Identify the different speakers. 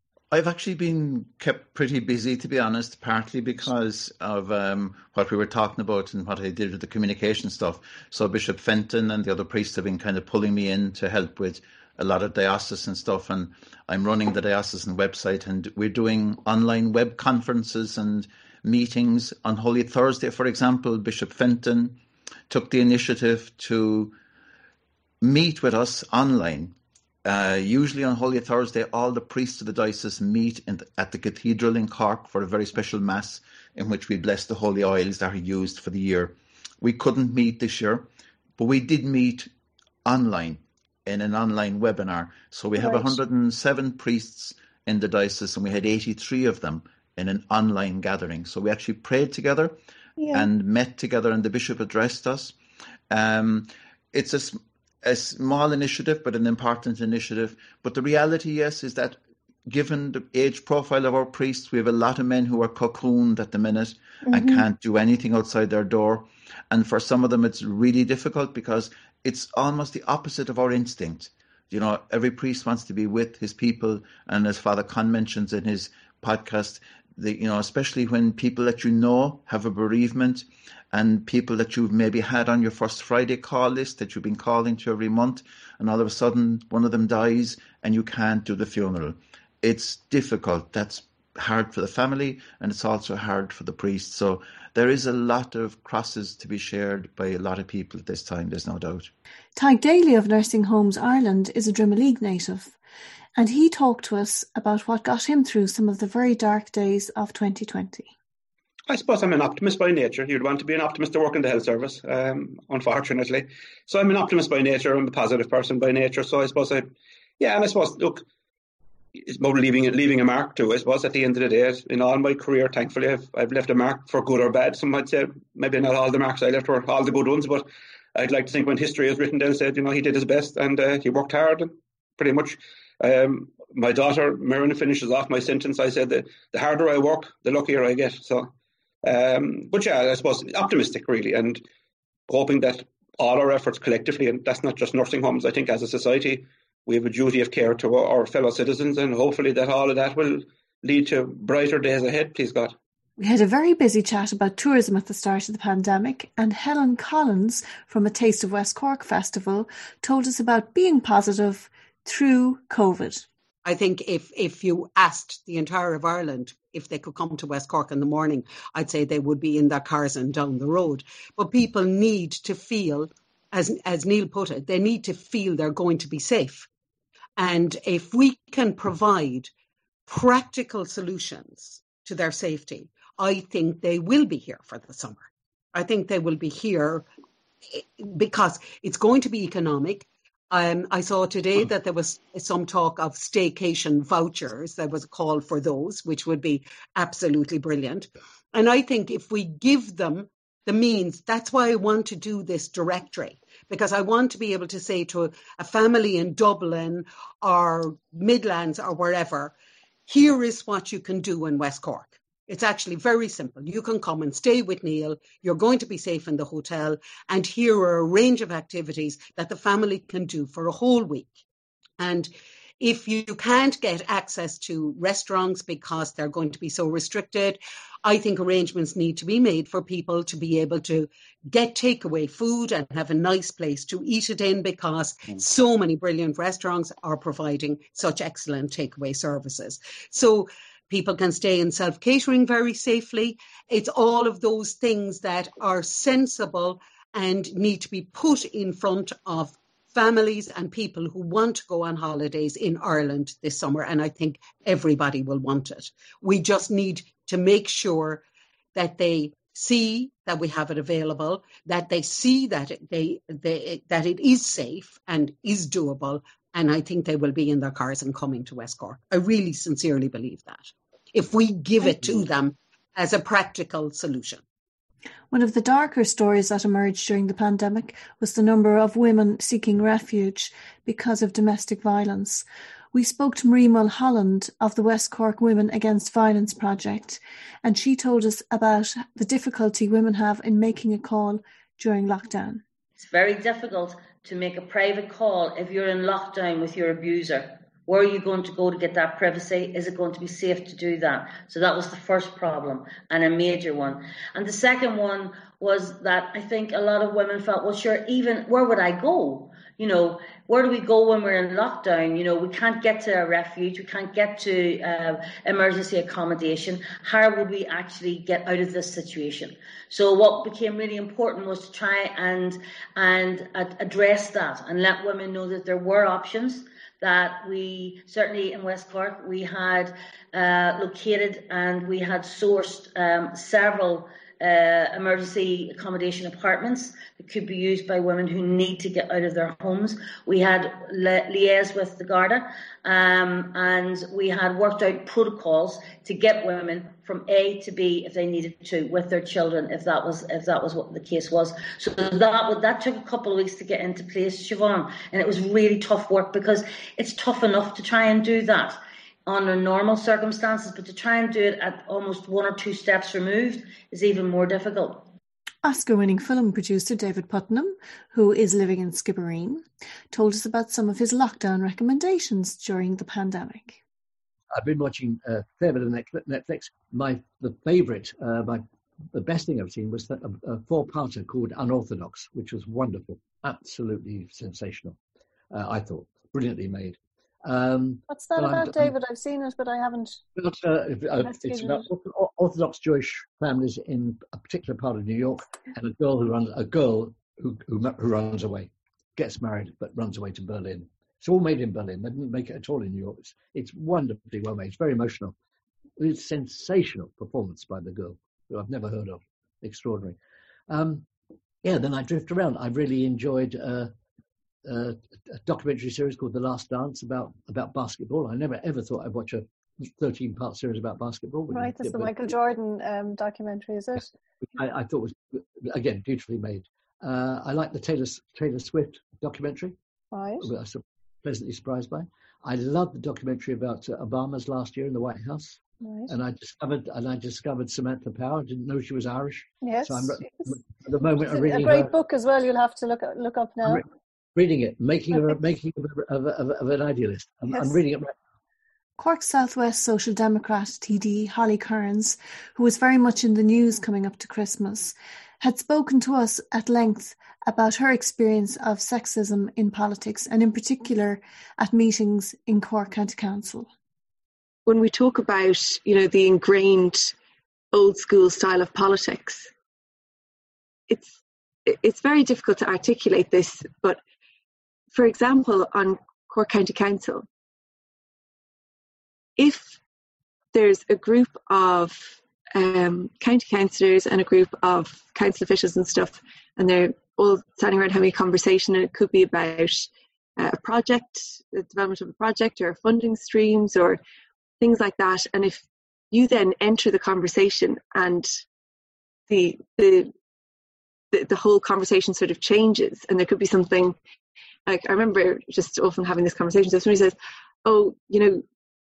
Speaker 1: I've actually been kept pretty busy, to be honest, partly because of um, what we were talking about and what I did with the communication stuff. So Bishop Fintan and the other priests have been kind of pulling me in to help with a lot of diocesan stuff, and I'm running the diocesan website, and we're doing online web conferences and meetings on Holy Thursday, for example. Bishop Fintan took the initiative to meet with us online uh, usually on Holy Thursday, all the priests of the diocese meet the, at the cathedral in Cork for a very special mass in which we bless the holy oils that are used for the year. We couldn't meet this year, but we did meet online in an online webinar. So we have right. 107 priests in the diocese, and we had 83 of them in an online gathering. So we actually prayed together yeah. and met together, and the bishop addressed us. Um, it's a a small initiative, but an important initiative. But the reality, yes, is that given the age profile of our priests, we have a lot of men who are cocooned at the minute mm-hmm. and can't do anything outside their door. And for some of them, it's really difficult because it's almost the opposite of our instinct. You know, every priest wants to be with his people. And as Father Con mentions in his podcast, the, you know, especially when people that you know have a bereavement and people that you've maybe had on your first Friday call list that you've been calling to every month, and all of a sudden one of them dies and you can't do the funeral. It's difficult. That's hard for the family and it's also hard for the priest. So there is a lot of crosses to be shared by a lot of people at this time, there's no doubt.
Speaker 2: Tadhg Daly of Nursing Homes Ireland is a Drimoleague native, and he talked to us about what got him through some of the very dark days of 2020.
Speaker 3: I suppose I'm an optimist by nature. You'd want to be an optimist to work in the health service, um, unfortunately. So I'm an optimist by nature. I'm a positive person by nature. So I suppose I, yeah, and I suppose look, it's about leaving leaving a mark too. I suppose at the end of the day, in all my career, thankfully, I've I've left a mark for good or bad. Some might say maybe not all the marks I left were all the good ones, but I'd like to think when history is written down, said you know he did his best and uh, he worked hard and pretty much. Um, my daughter Mirren finishes off my sentence. I said that the harder I work, the luckier I get. So, um, but yeah, I suppose optimistic really, and hoping that all our efforts collectively, and that's not just nursing homes. I think as a society, we have a duty of care to our fellow citizens, and hopefully that all of that will lead to brighter days ahead, please God.
Speaker 2: We had a very busy chat about tourism at the start of the pandemic, and Helen Collins from A Taste of West Cork Festival told us about being positive through COVID.
Speaker 4: I think if if you asked the entire of Ireland if they could come to West Cork in the morning, I'd say they would be in their cars and down the road. But people need to feel, as as Neil put it, they need to feel they're going to be safe. And if we can provide practical solutions to their safety, I think they will be here for the summer. I think they will be here eh, because it's going to be economic. Um, I saw today that there was some talk of staycation vouchers. There was a call for those, which would be absolutely brilliant. And I think if we give them the means, that's why I want to do this directory because I want to be able to say to a, a family in Dublin or Midlands or wherever, here is what you can do in West Cork. It's actually very simple. You can come and stay with Neil. You're going to be safe in the hotel. And here are a range of activities that the family can do for a whole week. And if you can't get access to restaurants because they're going to be so restricted, I think arrangements need to be made for people to be able to get takeaway food and have a nice place to eat it in because mm. so many brilliant restaurants are providing such excellent takeaway services. So people can stay in self catering very safely. It's all of those things that are sensible and need to be put in front of families and people who want to go on holidays in Ireland this summer, and I think everybody will want it. We just need to make sure that they see that we have it available, that they see that it, they, they that it is safe and is doable, and I think they will be in their cars and coming to West Cork. I really sincerely believe that. If we give it to them as a practical solution.
Speaker 2: One of the darker stories that emerged during the pandemic was the number of women seeking refuge because of domestic violence. We spoke to Marie Mulholland of the West Cork Women Against Violence project, and she told us about the difficulty women have in making a call during lockdown.
Speaker 5: It's very difficult to make a private call if you're in lockdown with your abuser. Where are you going to go to get that privacy? Is it going to be safe to do that? So that was the first problem and a major one. And the second one was that I think a lot of women felt, well, sure, even where would I go? You know, where do we go when we're in lockdown? You know, we can't get to a refuge, we can't get to uh, emergency accommodation. How would we actually get out of this situation? So what became really important was to try and and address that and let women know that there were options that we certainly in West Cork we had uh, located and we had sourced um, several uh, emergency accommodation apartments that could be used by women who need to get out of their homes. We had li- liaised with the Garda um, and we had worked out protocols to get women from A to B if they needed to with their children if that was if that was what the case was. So that that took a couple of weeks to get into place, Siobhan, and it was really tough work because it's tough enough to try and do that under normal circumstances, but to try and do it at almost one or two steps removed is even more difficult.
Speaker 2: Oscar winning film producer David Puttnam, who is living in Skibbereen, told us about some of his lockdown recommendations during the pandemic.
Speaker 6: I've been watching a fair bit of Netflix. My the favourite, uh, my the best thing I've seen was a, a four-parter called Unorthodox, which was wonderful, absolutely sensational. Uh, I thought brilliantly made.
Speaker 2: Um, What's that about, David? I've seen it, but I haven't. Not, uh,
Speaker 6: uh, it's about Orthodox Jewish families in a particular part of New York, and a girl who runs a girl who, who, who runs away, gets married, but runs away to Berlin. It's all made in Berlin. They didn't make it at all in New York. It's, it's wonderfully well made. It's very emotional. It's sensational performance by the girl, who I've never heard of. Extraordinary. Um, yeah, then I drift around. I really enjoyed uh, uh, a documentary series called The Last Dance about about basketball. I never ever thought I'd watch a 13 part series about basketball.
Speaker 2: Right, it's the Michael Jordan um, documentary, is it?
Speaker 6: I, I, thought was again beautifully made. Uh, I like the Taylor Taylor Swift documentary.
Speaker 2: Right. I
Speaker 6: was pleasantly surprised by. I love the documentary about uh, Obama's last year in the White House. Right. And I discovered, and I discovered Samantha Power. I didn't know she was Irish.
Speaker 2: Yes.
Speaker 6: So
Speaker 2: I'm,
Speaker 6: yes. at the moment,
Speaker 2: it's
Speaker 6: I'm reading
Speaker 2: a great
Speaker 6: her,
Speaker 2: book as well. You'll have to look look up now.
Speaker 6: Re- reading it, making of, making of, of, of, of, an idealist. I'm, yes. I'm reading it right
Speaker 2: Cork Southwest Social Democrat TD Holly Cairns, who was very much in the news coming up to Christmas, had spoken to us at length about her experience of sexism in politics and in particular at meetings in Cork County Council.
Speaker 7: When we talk about, you know, the ingrained old school style of politics, it's it's very difficult to articulate this, but for example, on Cork County Council, if there's a group of um, county councillors and a group of council officials and stuff, and they're all standing around having a conversation, and it could be about uh, a project, the development of a project, or funding streams, or things like that. And if you then enter the conversation and the the the, the whole conversation sort of changes, and there could be something like I remember just often having this conversation. So somebody says, "Oh, you know,